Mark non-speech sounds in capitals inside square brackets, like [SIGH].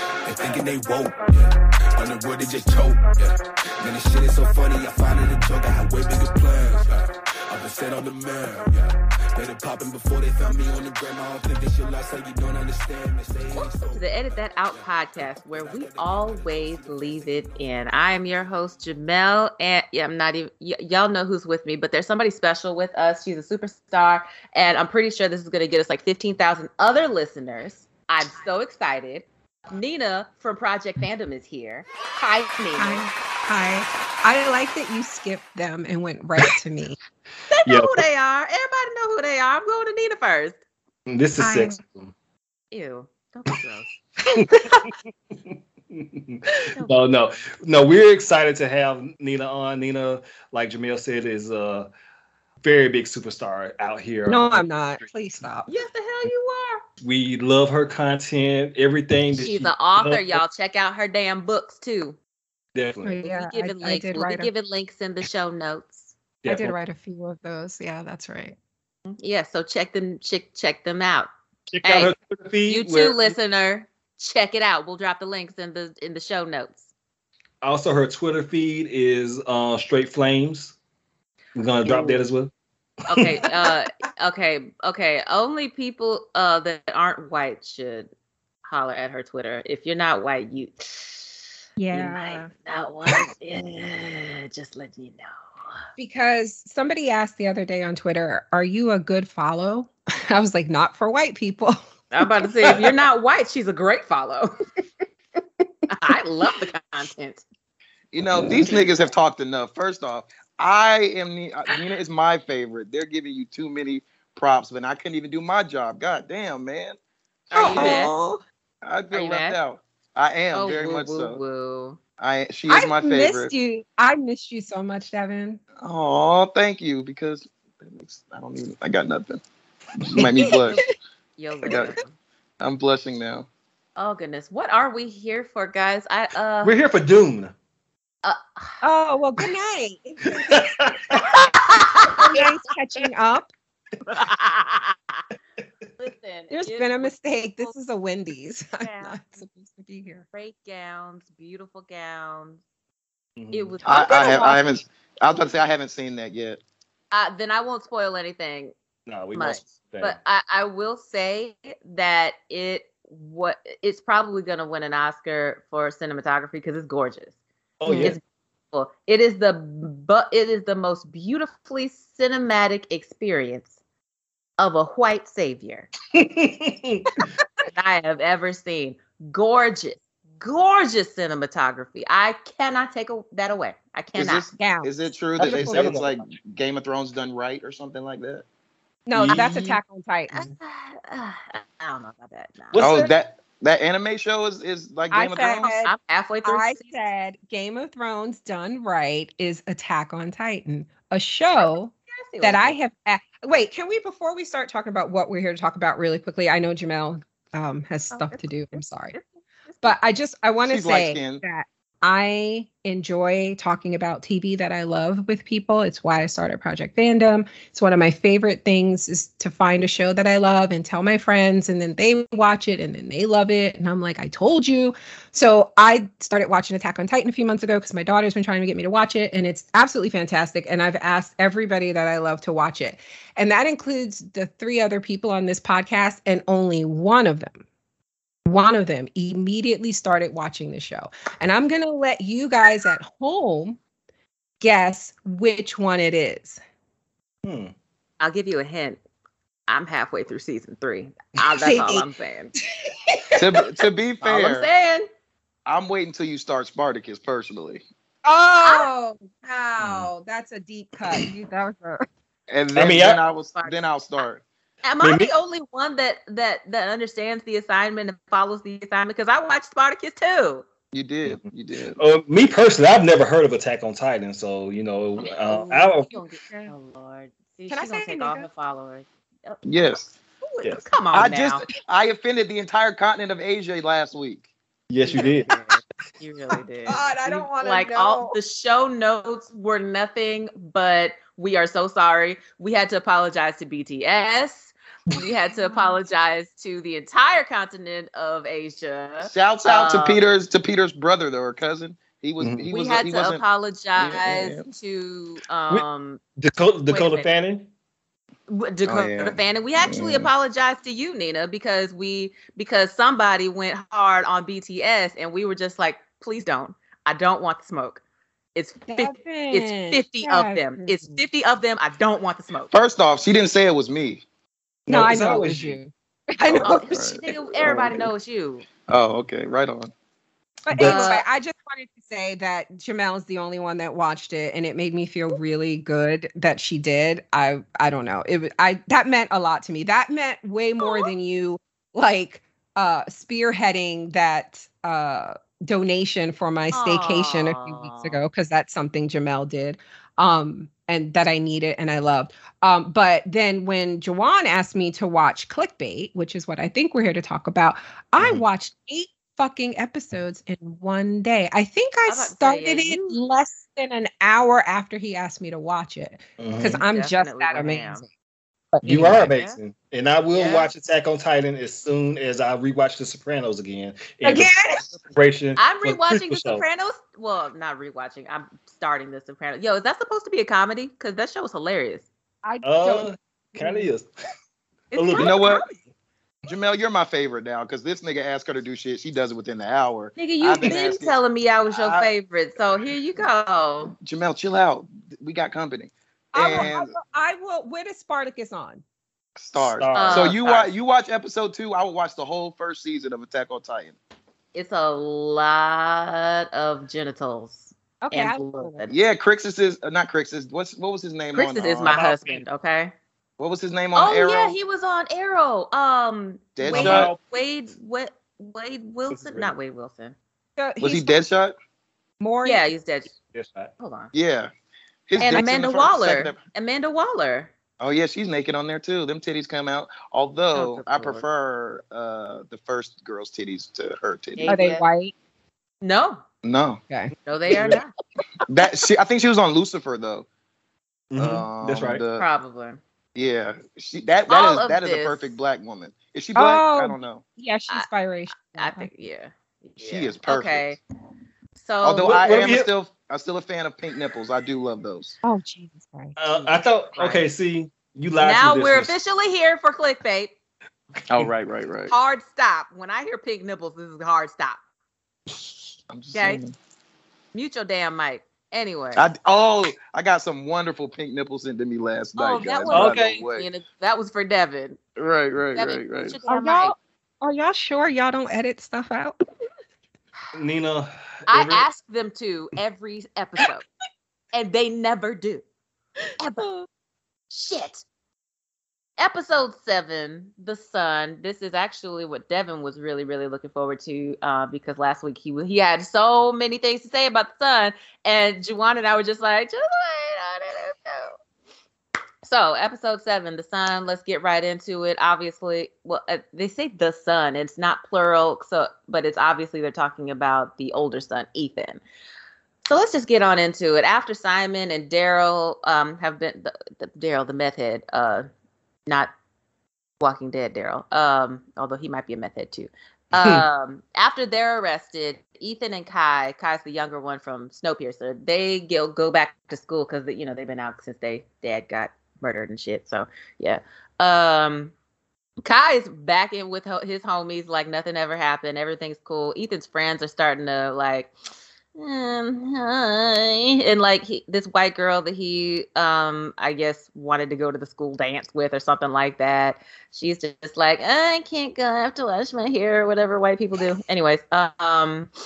They thinking they woke. Yeah. Underwood, they just choke. Yeah. Man, this shit is so funny. I find it a joke. I had way bigger plans. Yeah. I've been set on the man. Yeah. They done popping before they found me on the gram. I don't think this your life, so you don't understand. They say it ain't Welcome so. to the Edit That Out podcast, where we always leave it in. I am your host, Jamel, and yeah, I'm not even. Y- y'all know who's with me, but there's somebody special with us. She's a superstar, and I'm pretty sure this is going to get us like 15,000 other listeners. I'm so excited. Nina from Project Fandom is here. Hi, Hi. Nina. Hi. I like that you skipped them and went right [LAUGHS] to me. They know Yo. who they are. Everybody know who they are. I'm going to Nina first. This is I'm- sexism. Ew. Don't be gross. [LAUGHS] no, no, no. We're excited to have Nina on. Nina, like Jamil said, is a very big superstar out here. No, I'm not. Please stop. yes, the hell you are. We love her content, everything. That She's she an author, does. y'all. Check out her damn books too. Definitely, Yeah, we'll be I, giving I links. did we'll be write. A, giving links in the show notes. I did definitely. write a few of those. Yeah, that's right. Yeah, so check them check check them out. Check Hey, out her Twitter feed. You too, where- listener. Check it out. We'll drop the links in the in the show notes. Also, her Twitter feed is uh, Straight Flames. We're gonna drop that as well. Okay, uh okay, okay. Only people uh that aren't white should holler at her Twitter. If you're not white, you you might not want to just let me know. Because somebody asked the other day on Twitter, "Are you a good follow?" [LAUGHS] I was like, "Not for white people." I'm about to say if you're not white, she's a great follow. [LAUGHS] I love the content. You know these niggas have talked enough. First off, I am Ni- uh, Nina is my favorite. They're giving you too many props, but I couldn't even do my job. God damn, man. Are you [LAUGHS] mad? Oh, I feel Are you left mad? out. I am oh, very woo, much woo, so. woo. I she is I my missed favorite. you. I missed you so much, Devin. Oh, thank you because that makes, I don't even I got [LAUGHS] nothing. You made me blush. Yo, got Lord. I'm blushing now. Oh goodness, what are we here for, guys? I uh, [LAUGHS] We're here for Dune. uh Oh well, good night. [LAUGHS] Everybody's catching up. [LAUGHS] listen. There's it been a was mistake. This is a Wendy's. [LAUGHS] Yeah. I'm not supposed to [LAUGHS] be here. Great gowns, beautiful gowns. It Mm-hmm. was. Mm. I, I gonna have watch I haven't I was about to say I haven't seen that yet. uh, then I won't spoil anything no, we much, must. but I, I will say that it what it's probably going to win an Oscar for cinematography because it's gorgeous. oh yeah, um, It's beautiful. It is the but it is the most beautifully cinematic experience of a white savior that I have ever seen. Gorgeous, gorgeous cinematography. I cannot take a, that away. I Is cannot. this Yeah. is it true that they Wonderful. say it's like Game of Thrones done right or something like that? No, that's Mhm. Attack on Uh, [LAUGHS] Titan. uh, [SIGHS] I don't know about that. no. What's oh, that? that? that anime show is is like I Game of said- Thrones. I'm halfway through. I season- said Game of Thrones done right is Attack on Titan, a show I see what that I you're have. a- Wait, can we before we start talking about what we're here to talk about really quickly? I know Jamel um, has Oh, stuff it's- to do. I'm sorry, it's- it's- but I just I want to She's say light-skinned. that I enjoy talking about TV that I love with people. It's why I started Project Fandom. It's one of my favorite things is to find a show that I love and tell my friends, and then they watch it and then they love it, and I'm like, I told you. So I started watching Attack on Titan a few months ago because my daughter's been trying to get me to watch it, and it's absolutely fantastic. And I've asked everybody that I love to watch it, and that includes the three other people on this podcast, and only one of them, one of them immediately started watching the show. And I'm gonna let you guys at home guess which one it is. Hmm. I'll give you a hint. I'm halfway through season three. [LAUGHS] I, that's See? all I'm saying. to, to be [LAUGHS] All I'm fair, saying. I'm waiting till you start Spartacus personally, Oh wow, that's a deep [CLEARS THROAT] cut. You- that was [LAUGHS] a- and then, mean, then I- I will then I'll start. Am Wait, I me- the only one that that that understands the assignment and follows the assignment? Because I watched Spartacus too. You did, you did. Uh, me personally, I've never heard of Attack on Titan, so you know, Oh, uh, I, She gonna get- oh Lord, See, Can I she gonna say take all nigga? her followers. Yes, Ooh, Yes. Come on I now. just I offended the entire continent of Asia last week. [LAUGHS] yes, you did. You really did. [LAUGHS] God, I You- don't wanna like all know. the show notes were nothing but we are so sorry. We had to apologize to BTS. We had [LAUGHS] to apologize to the entire continent of Asia. Shouts out Uh, to Peter's to Peter's brother though, or cousin. He was Mhm. he we was had he to wasn't. apologize yeah. to um Dakota, Dakota minute. Fanning. w- Dakota Oh, yeah. Mm. Fanning. We actually Yeah. apologized to you, Nina, because we because somebody went hard on BTS, and we were just like, please don't. I don't want the smoke. It's 50, it's fifty of them. It's Devin. fifty of them. I don't want the smoke. First off, she didn't say it was me. No, No, I it's know it always was you. you. [LAUGHS] I know. Oh, it was you. Right. nigga, everybody knows you. Oh, okay, right on. But But- anyway, I just wanted to say that Jamel is the only one that watched it, and it made me feel really good that she did. I I don't know. It wa- I that meant a lot to me. That meant way more than you like uh spearheading that uh donation for my staycation a few weeks Aw. ago because that's something Jamel did. Um and that I needed and I loved. Um, but then when Jawan asked me to watch Clickbait, which is what I think we're here to talk about, I Mhm. watched eight fucking episodes in one day. I think I I'm about to say, started yeah, it you- less than an hour after he asked me to watch it because Mhm. I'm just definitely that went amazing. ham. But You anyway. are amazing, and I will Yeah. watch Attack on Titan as soon as I rewatch The Sopranos again. in again. preparation [LAUGHS] I'm for the rewatching The Christmas show. Sopranos. Well, not rewatching. I'm starting The Sopranos. Yo, is that supposed to be a comedy? Because that show is hilarious. I don't. Uh, kind of is. It's Oh, look, kind You of know a what? comedy. Jamel, you're my favorite now because this nigga asked her to do shit. She does it within the hour. Nigga, you've I've been been, asking- telling me I was your I- favorite, so here you go. Jamel, chill out. We got company. I will, I And- will. I will. Where is Spartacus on? Stars. Stars. so Uh, you stars. watch you watch episode two. I will watch the whole first season of Attack on Titan. It's a lot of genitals Okay. I and will. blood. Yeah, Crixus is uh, not Crixus. What's what was his name? on, Chris's is uh, my About husband, okay? What was his name on Oh Arrow? yeah, he was on Arrow. Um, Wade, Deadshot? Wade, Wade, Wade Wilson, not Wade Wilson. So was he he's Deadshot? More Yeah, he's dead. Yes, I- Hold on. Yeah. His And dick's in the Amanda first- Waller. second ep- Amanda Waller. Oh yeah, she's naked on there too. Them titties come out. Although Oh, good I Lord. prefer uh the first girl's titties to her titties. Yeah. Are they Yeah. white? No, No, no, they are not. that she. I think she was on Lucifer though. Mhm. That's Um, right. the- Probably. yeah, she that All that is of that is a this- perfect black woman. Is she black? I Oh. don't know. Yeah, she's I- biracial. I think yeah. She Yeah. is perfect. Okay. So Although what- I what am if- still I'm still a fan of pink nipples. I do love those. Oh Jesus Christ! Uh, I thought. Right. Okay, see, you lied. now to we're this one. officially here for clickbait. Oh right, right, right. Hard stop. When I hear pink nipples, this is a hard stop. I'm just Okay. saying. Mute your damn mic. Anyway. I oh I got some wonderful pink nipples sent to me last night, Oh, guys. that by was the Okay. way. And that was for Devin. Right, right, Devin, right, right. mute your Are damn mic. y'all are y'all sure y'all don't edit [LAUGHS] stuff out? Nina. I every- ask them to every episode, and they never do. [LAUGHS] Ever. Shit. Episode seven, The Sun. This is actually what Devin was really, really looking forward to uh, because last week he was, he had so many things to say about The Sun, and Juwan and I were just like, just wait on it. let's go." So, episode seven, The Sun. Let's get right into it. Obviously, well, uh, they say The Sun. It's not plural, so but it's obviously they're talking about the older son, Ethan. So let's just get on into it. After Simon and Daryl um, have been the, the, Daryl, the meth head, uh, not Walking Dead Daryl, um, although he might be a meth head too. Um, after they're arrested, Ethan and Kai, Kai's the younger one from Snowpiercer, they go go back to school because you know they've been out since they dad got murdered and shit. So yeah. Um, Kai is back in with ho- his homies like nothing ever happened. Everything's cool. Ethan's friends are starting to like, um, hi. and like he, this white girl that he, um, I guess wanted to go to the school dance with or something like that. She's just like, I can't go. I have to wash my hair or whatever white people do. Anyways, um,